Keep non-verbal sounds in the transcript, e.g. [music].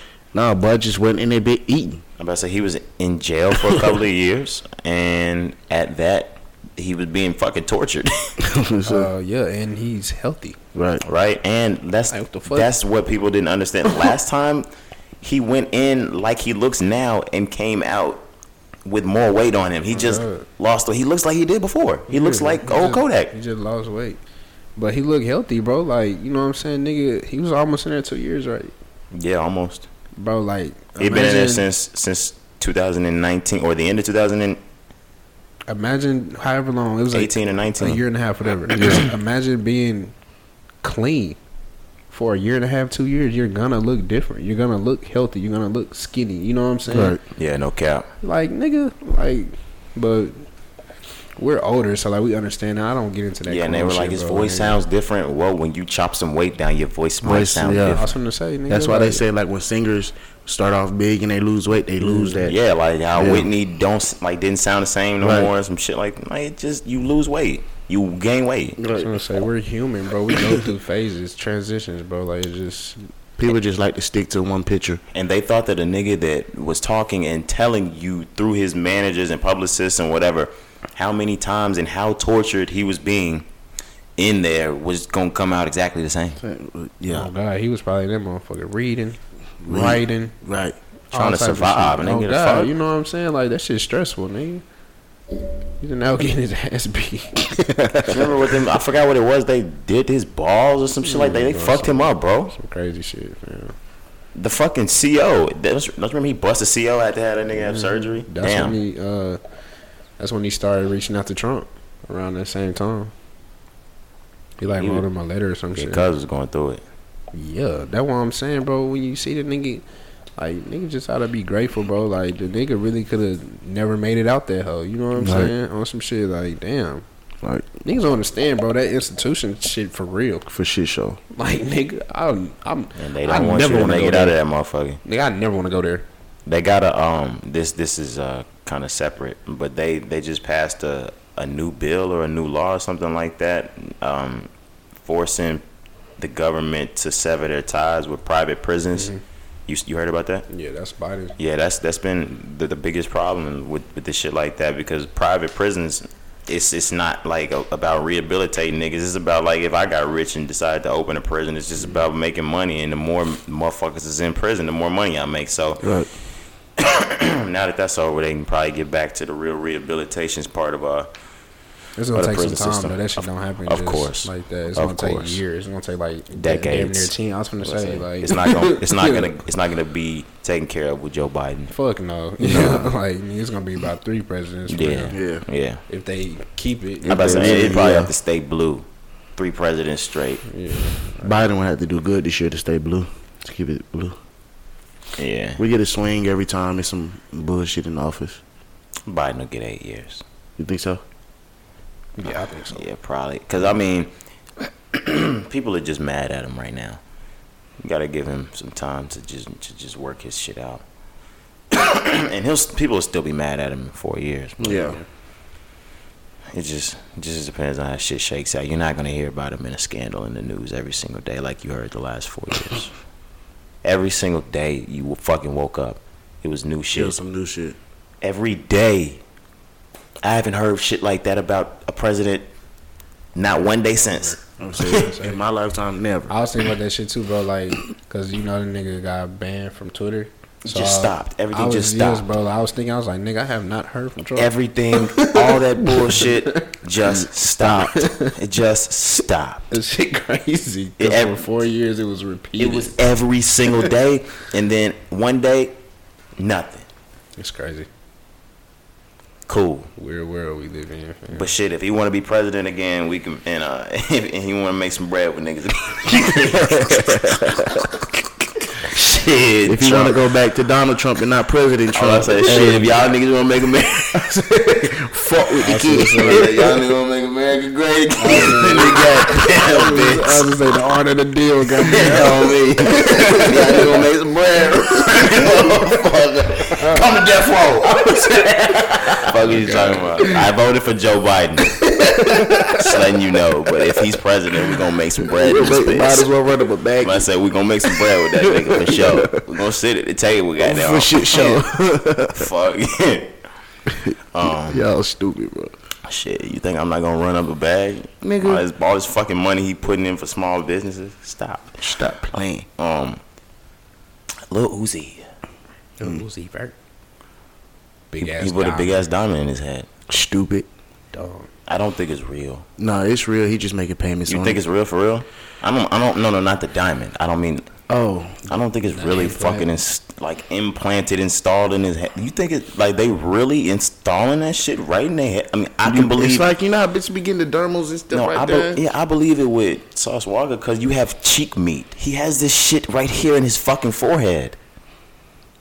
Nah, bud just went in there bit eating. I'm about to say he was in jail for a couple of years, and at that, he was being fucking tortured, [laughs] So, Uh, yeah, and he's healthy. right. right? And that's Like, what the fuck? that's what people didn't [laughs] understand last time. He went in like he looks now and came out with more weight on him. He just Right. lost. He looks like he did before. He looks Yeah, like he old just- Kodak. He just lost weight, but he looked healthy, bro. Like you know what I'm saying, nigga. He was almost in there two years, right, Yeah, almost. bro? Like He been in there imagine- since since 2019 or the end of 2018 Imagine however long it was like or 19. a year and a [clears throat] half, whatever. [clears throat] imagine being clean for a year and a half, two years. You're gonna look different. You're gonna look healthy. You're gonna look skinny. You know what I'm saying? Right. Yeah, no cap. Like nigga, like, but. We're older, so like we understand. that. I don't get into that. Yeah, and they clone were like, shit, his bro, voice nigga. sounds different. Well, when you chop some weight down, your voice might Voice, sound yeah. I different. was finna say, nigga. That's why they like- say like when singers start off big and they lose weight, they lose that. Mm, Yeah, like how Yeah. Whitney don't s- like didn't sound the same no Right. more. Some shit like, like it just you lose weight, you gain weight. I was gonna say we're human, bro. [coughs] We go through phases, transitions, bro. Like it's just People just like to stick to one picture. and they thought that a nigga that was talking and telling you through his managers and publicists and whatever how many times and how tortured he was being in there was gonna come out exactly the same. uh, Yeah. oh god, he was probably that motherfucker reading, writing, Right. Trying all to type of survive, shit. nigga, the Oh god, fuck? [laughs] you know what I'm saying? Like that shit's stressful, nigga. He's now [laughs] getting his ass beat. Remember with him? I forgot what it was. They did his balls or some shit like that. They fucked him up, bro. Some crazy shit, man. The fucking CO. That's, that's remember he busted CO after had that nigga have surgery. Mm-hmm. That's Damn. when he, uh, that's when he started reaching out to Trump around that same time. He like He wrote was- him a letter or some Yeah, shit. Cuz was going through it. Yeah, that's what I'm saying, bro. When you see the nigga, like nigga just ought to be grateful, bro. Like the nigga really could have never made it out that hoe. You know what I'm Right. saying? On some shit, like damn. Like Niggas don't understand, bro. That institution shit for real. [laughs] for shit show. Like, nigga, I'm, I'm, And they I don't want you never to want to make go it out there. of that motherfucker. Nigga, I never want to go there. They got a um. This this is uh kind of separate, but they they just passed a a new bill or a new law or something like that, um, forcing the government to sever their ties with private prisons. You s You heard about that? Yeah, that's Biden. Yeah, that's that's been the, the biggest problem with with this shit like that because private prisons. It's, it's not like a, about rehabilitating niggas. It's about like if I got rich and decided to open a prison, it's just about making money. And the more motherfuckers is in prison, the more money I make. So Right. [clears throat] now that that's over, they can probably get back to the real rehabilitations part of uh It's gonna Or the take some prison time, system. though. That shit Of- don't happen. of just course. like that. It's Of gonna course. take years. It's gonna take like da- Damn near Decades. ten. I was gonna say like it's not gonna it's [laughs] [laughs] not gonna it's not gonna be taken care of with Joe Biden. Fuck no. Yeah, [laughs] like it's gonna be about three presidents. for Yeah. real. Yeah. Yeah. If they keep it, I'm about to they say do, it probably yeah. have to stay blue. Three presidents straight. Biden would have to do good this year to stay blue. To keep it blue. Yeah. We get a swing every time. It's some bullshit in the office. Biden will get eight years. You think so? yeah, I think so. Yeah, probably. Because, I mean, [clears throat] people are just mad at him right now. You got to give him some time to just to just work his shit out. [clears throat] and he'll s- people will still be mad at him in four years. Yeah. It just it just depends on how shit shakes out. You're not gonna hear about him in a scandal in the news every single day like you heard the last four years. every single day you w- fucking woke up, it was new shit. Kill some new [laughs] shit. every day, I haven't heard shit like that about a president. Not one day since. I'm serious. in my lifetime, never. I was thinking about that shit too, bro. Like, cause you know the nigga got banned from Twitter. So Just I- stopped. Everything I was, just yes, stopped. bro. I was thinking, I was like, nigga, I have not heard from Trump. [laughs] Everything, all that bullshit, just stopped. It just stopped. [laughs] this shit crazy. 'Cause It- for four years, it was repeated. It was [laughs] every single day, and then one day, nothing. It's crazy. Cool. Weird world we live in. fam. But shit, if he want to be president again, we can. And uh, [laughs] and he want to make some bread with [laughs] niggas. [laughs] shit. If you want to go back to Donald Trump and not President All I Trump, say, Oh, [laughs] shit. If y'all niggas want to make America, [laughs] fuck with the kids. y'all niggas want to make America great [laughs] again. then we got damn I bitch. was just like the art of [laughs] the deal, got You know me. [laughs] y'all niggas want to make some [laughs] bread, [laughs] motherfucker. Come to death row. [laughs] Fuck is you talking about? I voted for Joe Biden. Just letting you know, but if he's president, we're gonna make some bread. in this might bitch. as well run up a bag I said we gonna make some bread with that nigga for sure. We gonna sit at the table, we got for shit show. [laughs] Fuck. [laughs] [laughs] um, Y'all stupid, bro. shit. You think I'm not gonna run up a bag? Nigga. all this, all this fucking money he putting in for small businesses. Stop. Stop playing. Um, Lil Uzi, Uzi Vert. Big ass. he put a guy. big ass diamond in his head. Stupid. Dog. I don't think it's real. Nah, it's real. He just making payments. You on think it. it's real for real? I don't. I don't. No, no, not the diamond. I don't mean. Oh, I don't think it's really fucking ins- like implanted, installed in his head. You think it like they really installing that shit right in their head? I mean, I can it's believe like you know, how bitch, be getting the dermals and stuff No, right I there. be- yeah, I believe it with Sauce Walker because you have cheek meat. He has this shit right here in his fucking forehead.